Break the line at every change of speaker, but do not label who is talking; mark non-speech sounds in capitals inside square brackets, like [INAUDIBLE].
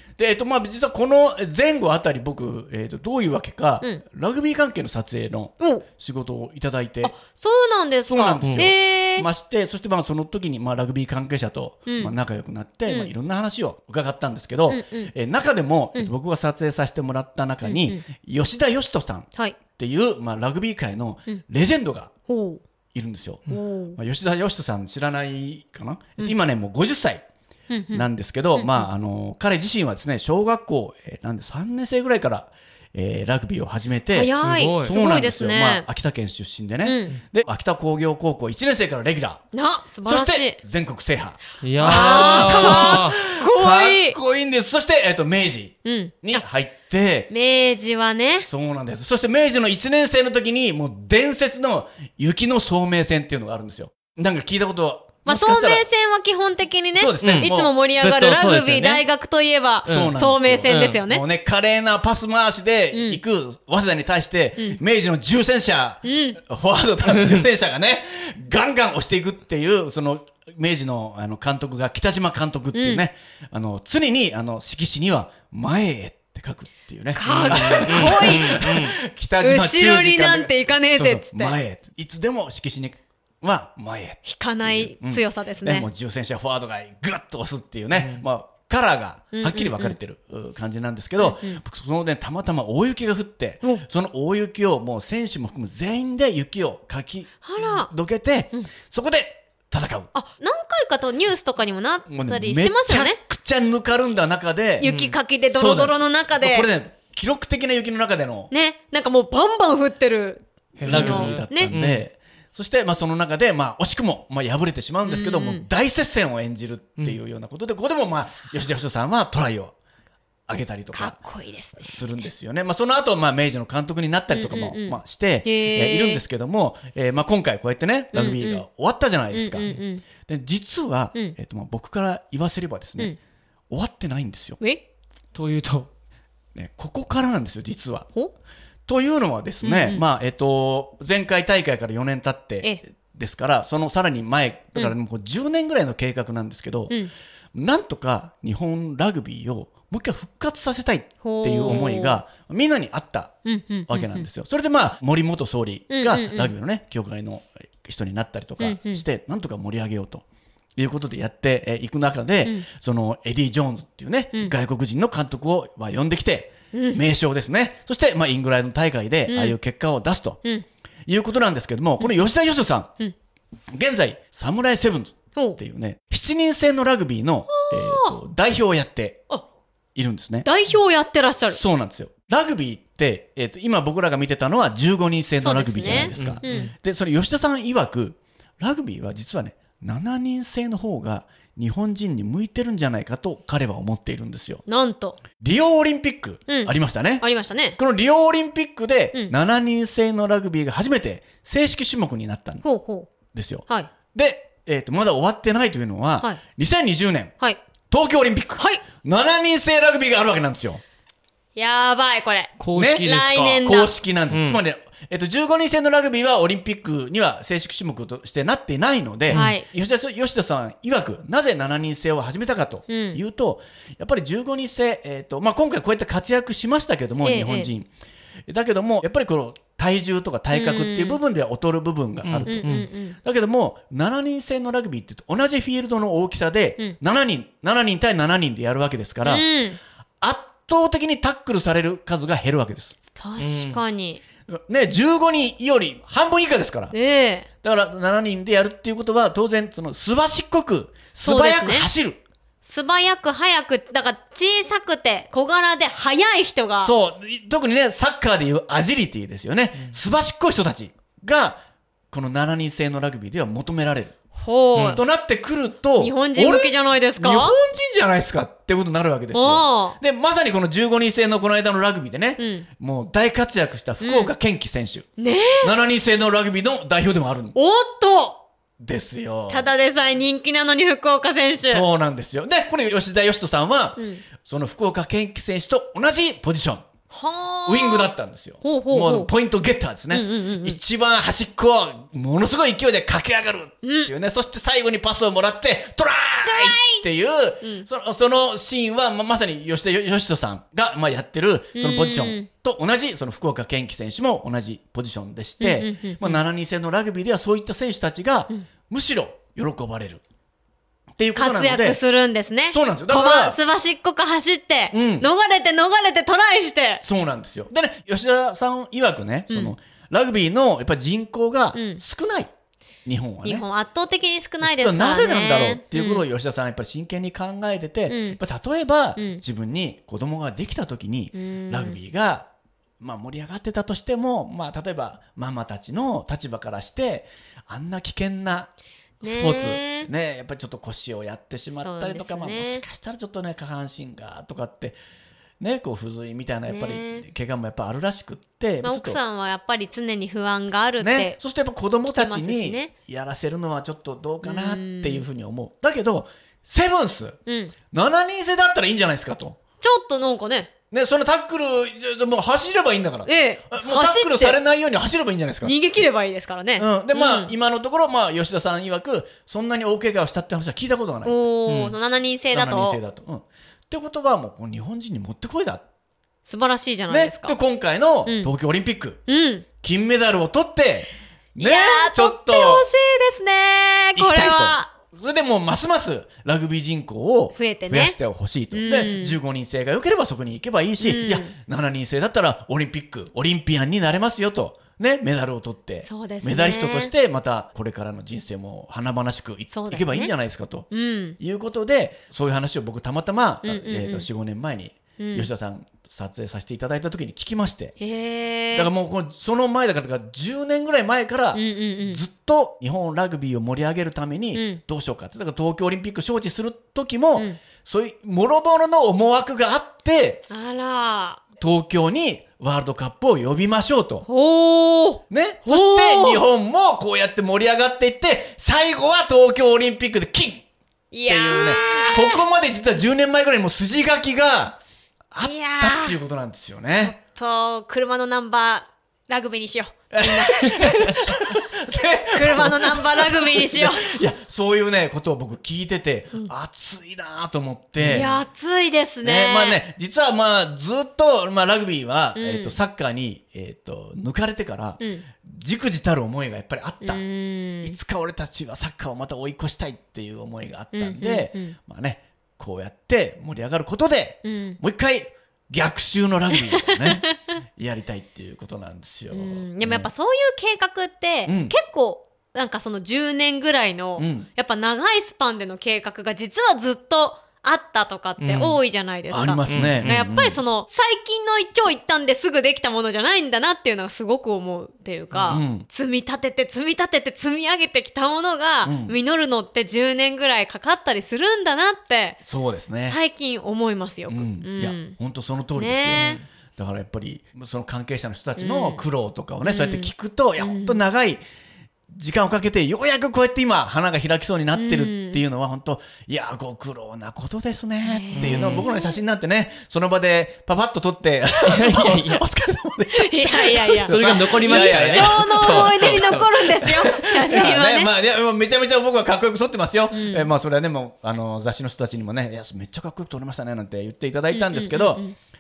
でえっとまあ、実はこの前後あたり僕、えっとどういうわけか、
うん
ラグビー関係の撮影の
お
仕事をいただいて
あそうなんですか
そうなんですよ
えー
ましてそしてまあその時にまあラグビー関係者と
うん
まあ仲良くなって、
うん
まあいろんな話を伺ったんですけど、
うんうん
えー中でも、えっと僕が撮影させてもらった中に、吉田義人さんっ
はい
ていう、まあ、ラグビー界の
うん
レジェンドが
ほ
いるんですよ。
うほう
まあ、吉田義人さん知らないかな、えっと今ねもう50歳
うんうん
なんですけど、まあ、あの彼自身はですね小学校、えーなんで3年生ぐらいから、えーラグビーを始めて
早い
すごい
す
そう
ご
なん
い
で
ですす
よ、まあ
ね、
秋田県出身でね、
うん
で秋田工業高校1年生からレギュラー。
な素晴
そ
ら
し
しい
て全国制覇
いやー
か
か
か
っ
っ
こいい
こいいんですそして、えっと明治
うん
に入って
明治はね
そうなんですそして明治の1年生の時にもう伝説の雪の聡明戦っていうのがあるんですよなんか聞いたこと
まあ、
もし
聡
かした
明
ら
戦は基本的にね
そうですね
いつも盛り上がる
もうずっ
ラ
とそう
グ
ですよ
ビ
ね
ー大学といえば
そうなんですよ
聡明戦ですよね
もう。ね華麗なパス回しで行く早稲田に対して、明治の重戦車、フォワードた重戦車がねガンガン押していくっていうその明治のあの監督が北島監督っていうね、あの常にあの色紙には「前へ」って書くっていうね
かっこいい
北島忠司
後ろになんていかねえぜっつっ
そうそう
て
前へいつでも色紙には前へ
引かない強さです
ね、
ね
もう。重戦車フォワードがぐっと押すっていうね、まあ、カラーがはっきり分かれてるう感じなんですけど、僕そのねたまたま大雪が降って、
お
その大雪をもう選手も含む全員で雪をかき
あら
どけて、そこで戦う。
あ何回かとニュースとかにもなっ
もう
たりし
め
て
ち
ますよ
ゃ
ね。
くちゃぬかるんだ中で、
雪かきでドロドロの中で
これね記録的な雪の中での
ねなんかもうバンバン降ってる。
ラグビーだったんで、
ね
そして、まあ、その中で、まあ、惜しくも、まあ、敗れてしまうんですけど、
うん
もう大接戦を演じるっていうようなことで、ここでも、まあ、吉田芳生さんはトライを上げたりと
かっ
か。
こいいですね。
するんですよね、まあ、その後、まあ明治の監督になったりとかも、
うんうんうん
まあ、して、え
へー
ーいるんですけども、えーまあ、今回こうやってねラグビーが終わったじゃないですか、
うんうん
で実は、
うん
えー、とまあ僕から言わせればですね、終わってないんですよ、
うん、え
というと
ね、ここからなんですよ実は。
ほ
というのはですね、
うんうん
まあえっと前回大会から4年経っ
え
てですからそのさらに前だからもう10年ぐらいの計画なんですけど、
うん
なんとか日本ラグビーをもう一回復活させたいっていう思いがみんなにあった
うんうん
わけなんですよ。それでまあ森元総理が
うんうんうん
ラグビーのね協会の人になったりとか
うんうん
してなんとか盛り上げようと。いうことでやってえーいく中で、
うん
そのエディ・ジョーンズっていうね、
うん
外国人の監督をまあ呼んできて、
うん
名将ですねそしてまあイングランド大会で
うん
ああいう結果を出すと
うん
いうことなんですけども、この吉田義人さん、
うん
現在サムライセブンズ
ほ
っ
う
ていうね7人制のラグビーの、えーと代表をやって
あ
いるんですね。
代表をやってらっしゃる。
そうなんですよ。ラグビーって、えー、と今僕らが見てたのは15人制のラグビーじゃないですか。
そう
で
です
ねうん
それ吉田さん曰くラグビーは実はね7人制の方が日本人に向いてるんじゃないかと彼は思っているんですよ。
なんと
リオオリンピック、
うん
ありましたね。
ありましたね。
このリオオリンピックで
うん
7人制のラグビーが初めて正式種目になったん
ほうほ
ですよ。
うはい
で、えー、とまだ終わってないというのは、
はい
2020年
はい
東京オリンピック、
はい
7人制ラグビーがあるわけなんですよ。
やばいこれ。
公式ですか、
ね来年だ
公式なんです、
うん
つまり、えっと、15人制のラグビーはオリンピックには正式種目としてなっていないので、
はい
吉田さん吉田さん曰くなぜ7人制を始めたかと
うん
いうと、やっぱり15人制、えっとまあ、今回こうやって活躍しましたけども、
ええ
日本人、だけどもやっぱりこの体重とか体格っていう部分では劣る部分があると
うんうんうん
だけども7人制のラグビーって言うと同じフィールドの大きさで
う
7人、7人対7人でやるわけですから、
うん
圧倒的にタックルされる数が減るわけです。
確かに
ね、15人より半分以下ですから。
ええ
だから7人でやるっていうことは当然そのすばしっこく素
そうで
早
す
く
ね
走る。
素早く早くだから小さくて小柄で速い人が
そう,、特にねサッカーでいうアジリティですよね。すばしっこい人たちがこの7人制のラグビーでは求められる。
ほう
となってくると
日本人向けじゃないですか
日本人じゃないですかってことになるわけですよ。
おう
でまさにこの15人制のこの間のラグビーでね、
うん
もう大活躍した福岡堅樹選手、
ねえ
7人制のラグビーの代表でもあるん
おっと
ですよ。
ただでさえ人気なのに福岡選手
そうなんですよ。でこれ吉田義人さんは、
うん
その福岡堅樹選手と同じポジション
はあ
ウイングだったんですよ。
ほうほうほう
もうポイントゲッターですね、
うんうんうんうん
一番端っこをものすごい勢いで駆け上がるっていうね、そして最後にパスをもらってトライっていう、そのそのシーンはままさに吉田義人さんが、まあ、やってるそのポジションと同じその福岡堅樹選手も同じポジションでして、
うんうん
まあ、7人制のラグビーではそういった選手たちがむしろ喜ばれるっていうことなの
活
で
躍するんですね
そうなんですよだから
小すばしっこく走って、
うん
逃れて逃れてトライして
そうなんですよ。でね、吉田さん曰くね、そのラグビーのやっぱり人口が
うん
少ない、日本はね。
日本圧倒的に少ないで
そ
す
れ
から
な
ね
ぜなんだろうっていうことを
ん
吉田さんはやっぱり真剣に考えてて、
うん
やっぱ例えば、
うん
自分に子供ができた時に、
ん
ラグビーが、まあ、盛り上がってたとしても、まあ、例えばママたちの立場からしてあんな危険なスポーツ
ね
ね
え
やっぱりちょっと腰をやってしまったりとか、
そ
ま
う
あ、
ですね
もしかしたらちょっとね下半身がとかって。ね、こう不随みたいなやっぱ
ねえ
り怪我もやっぱあるらしくって、
まあ、
ちょっと
奥さんはやっぱり常に不安があるって、
ね、そしてやっぱ子供たち
聞きますし
に
ね
やらせるのはちょっとどうかなっていうふうに思う。だけど、セブンス、
うん、ち
7人制だったらいいんじゃないですかと。
ょっとなんかね
ね、そのタックル、じゃもう走ればいいんだから。
ええ
あもうタックル
走
さ
っ
れ
て
ないように走ればいいんじゃないですか。
逃げ切ればいいですからね、
うん、で、まあ、
うん
今のところ、まあ、吉田さん曰く、そんなに大怪我をしたって話は聞いたことがない。
おお、
うん
その7人制だ
7人制
と
だと。うん。ってことは、もうこの日本人に持ってこいだ。
素晴らしいじゃない
ね
です。か、
で、今回の
うん
東京オリンピック、
うん
金メダルを取って、
い
ね
やー、
ちょっと。
取ってほしいですね
行
こ
きた
れ
い
は
と。それでもうますますラグビー人口を
増えてね
増やしてほしいと、
うん
で15人制が良ければそこに行けばいいし、
うん
いや7人制だったらオリンピックオリンピアンになれますよと、ね、メダルを取って、
そうですね
メダリストとしてまたこれからの人生も華々しくい,、
そうですね
けばいいんじゃないですかと、
うん
いうことでそういう話を僕たまたま、
うんうんうん
えーと45年前に
うん
吉田さん撮影させていただいた時に聞きまして、
へえ
だからもうこのその前だからだから10年ぐらい前から、
うんうんうん
ずっと日本ラグビーを盛り上げるため
うん
にどうしようかって、だから東京オリンピック招致する時も、
うん
そういうもろもろの思惑があって
あら
東京にワールドカップを呼びましょうと。
おお
ね、
おー
そして日本もこうやって盛り上がっていって最後は東京オリンピックで金っ
い
て
や
いうねここまで実は10年前ぐらいにもう筋書きがあったっていうことなんですよね。
と車のナンバーラグビーにしよ
[LAUGHS]
うみんな車のナンバーラグビーに
[LAUGHS]
しよう
いやそういうねことを僕聞いてて、熱いなぁと思って
いや暑いですね
ねまあね、実はまあずっと、まあ、ラグビーは、
うん
えー、とサッカーに、えー、と抜かれてから
うん
じくじたる思いがやっぱりあった、
うーん
いつか俺たちはサッカーをまた追い越したいっていう思いがあったんで、
うんうんうん
まあね、こうやって盛り上がることで、
うん
もう一回逆襲のラグビーを
[LAUGHS]
ねやりたいっていうことなんですよ。
うんでもやっぱそういう計画って、
うん
結構なんかその10年ぐらいの、
うん
やっぱ長いスパンでの計画が実はずっとあったとかって
うん
多いじゃないですか。
ありますね。
やっぱりそ
の、
の最近の一長一短ですぐできたものじゃないんだなっていうのがすごく思うっていうか、
うん
積み立てて積み立てて積み上げてきたものが
うん
実るのって10年ぐらいかかったりするんだなって
そうですね。
最近思いますよく。
うん
うん
いや本当その通りですよ、
ね
だからやっぱりその関係者の人たちの苦労とかをね、
うん
そうやって聞くと、いや
うん
本当長い時間をかけてようやくこうやって今花が開きそうになってるっていうのは本当いやご苦労なことですねっていうのを僕らの写真なんてねその場でパパッと撮って
やいや
お疲れ様でした。
いやいやいや
それが残り
一
まし
い
た
やいや
ね
いや
生の思い出に残るんですよ写真はね
まあ、いやめちゃめちゃ僕はかっこよく撮ってますよ、
ん
えーまあ、それはねもうあの雑誌の人たちにもねいやめっちゃかっこよく撮れましたねなんて言っていただいたんですけど、